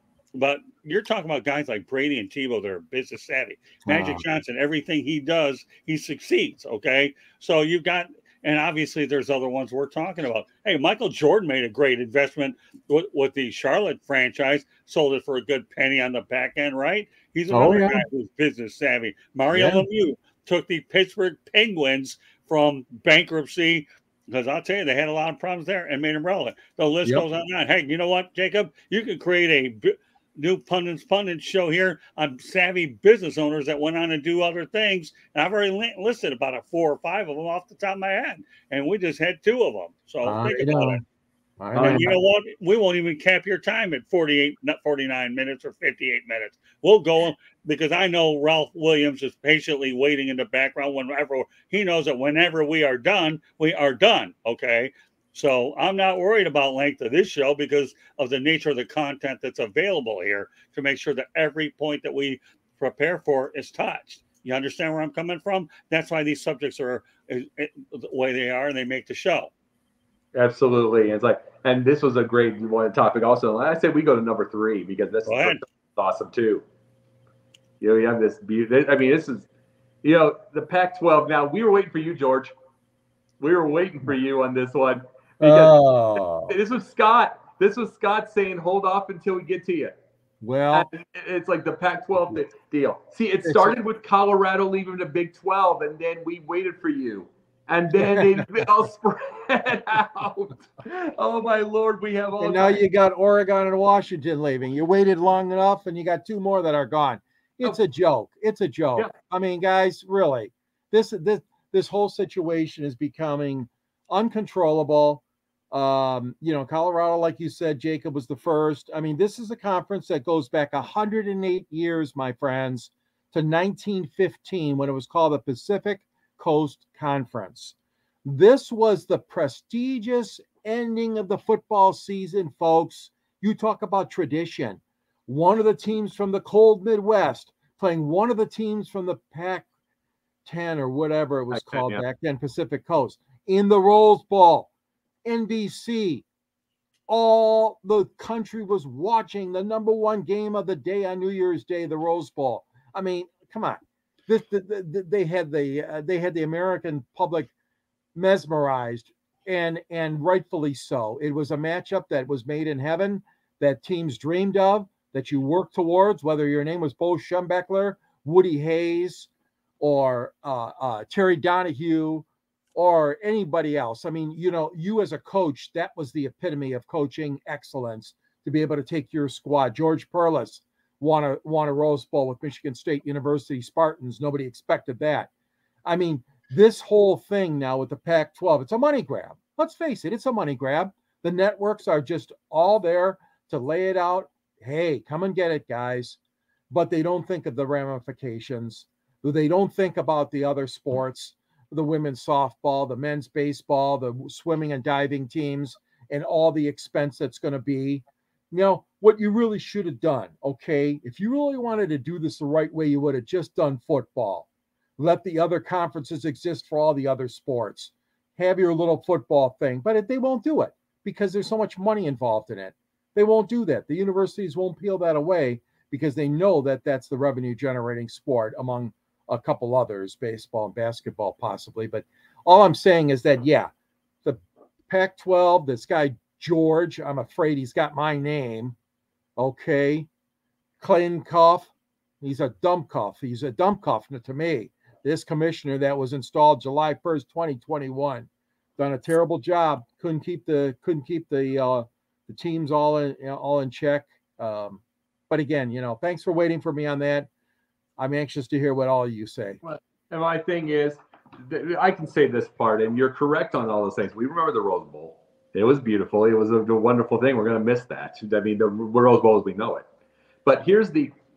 But you're talking about guys like Brady and Tebow that are business savvy. Magic Johnson, everything he does, he succeeds. Okay. So you've got, and obviously there's other ones we're talking about. Hey, Michael Jordan made a great investment with, with the Charlotte franchise, sold it for a good penny on the back end, right? He's oh, another oh, yeah. guy who's business savvy. Mario yeah. Lemieux took the Pittsburgh Penguins from bankruptcy because I'll tell you, they had a lot of problems there and made them relevant. The list yep. goes on and on. Hey, you know what, Jacob? You can create a new pundits pundits show here on savvy business owners that went on to do other things. And I've already listed about a four or five of them off the top of my head, and we just had two of them. So I think know. about it. And you know what? We won't even cap your time at 48, not 49 minutes or 58 minutes. We'll go because I know Ralph Williams is patiently waiting in the background whenever he knows that whenever we are done, we are done. Okay. So I'm not worried about length of this show because of the nature of the content that's available here to make sure that every point that we prepare for is touched. You understand where I'm coming from? That's why these subjects are eh, eh, the way they are and they make the show. Absolutely. And it's like, and this was a great one topic also. I said we go to number three because this is awesome too. You know, you have this beauty. I mean, this is, you know, the Pac 12. Now, we were waiting for you, George. We were waiting for you on this one. Oh. This was Scott. This was Scott saying, hold off until we get to you. Well, and it's like the Pac 12 deal. See, it started with Colorado leaving the Big 12, and then we waited for you and then it all spread out. Oh my lord, we have all. And now you got Oregon and Washington leaving. You waited long enough, and you got two more that are gone. Oh. It's a joke. It's a joke. Yeah. I mean, guys, really, this this this whole situation is becoming uncontrollable. Um, you know, Colorado, like you said, Jacob was the first. I mean, this is a conference that goes back 108 years, my friends, to 1915 when it was called the Pacific Coast Conference. This was the prestigious ending of the football season, folks. You talk about tradition. One of the teams from the cold Midwest playing one of the teams from the Pac 10 or whatever it was called yeah. back then, Pacific Coast, in the Rose Bowl, NBC. All the country was watching the number one game of the day on New Year's Day, the Rose Bowl. I mean, come on the, the, they had the uh, they had the American public mesmerized and and rightfully so. It was a matchup that was made in heaven that teams dreamed of that you worked towards. Whether your name was Bo Schembechler, Woody Hayes, or uh, uh, Terry Donahue, or anybody else. I mean, you know, you as a coach, that was the epitome of coaching excellence to be able to take your squad. George Perles won a won a Rose Bowl with Michigan State University Spartans. Nobody expected that. I mean, this whole thing now with the Pac-12, it's a money grab. Let's face it, it's a money grab. The networks are just all there to lay it out. Hey, come and get it, guys. But they don't think of the ramifications. They don't think about the other sports, the women's softball, the men's baseball, the swimming and diving teams, and all the expense that's going to be you know, what you really should have done, okay? If you really wanted to do this the right way, you would have just done football. Let the other conferences exist for all the other sports. Have your little football thing, but they won't do it because there's so much money involved in it. They won't do that. The universities won't peel that away because they know that that's the revenue generating sport among a couple others, baseball and basketball possibly. But all I'm saying is that yeah, the Pac-12, this guy George, I'm afraid he's got my name. Okay, Kliavkoff, he's a dumpcuff. He's a dumpcuff to me. This commissioner that was installed July 1st, 2021, done a terrible job. Couldn't keep the couldn't keep the uh, the teams all in all in check. Um, but again, you know, thanks for waiting for me on that. I'm anxious to hear what all you say. And my thing is, I can say this part, and you're correct on all those things. We remember the Rose Bowl. It was beautiful. It was a, a wonderful thing. We're going to miss that. I mean, the Rose Bowl as we know it. But here's the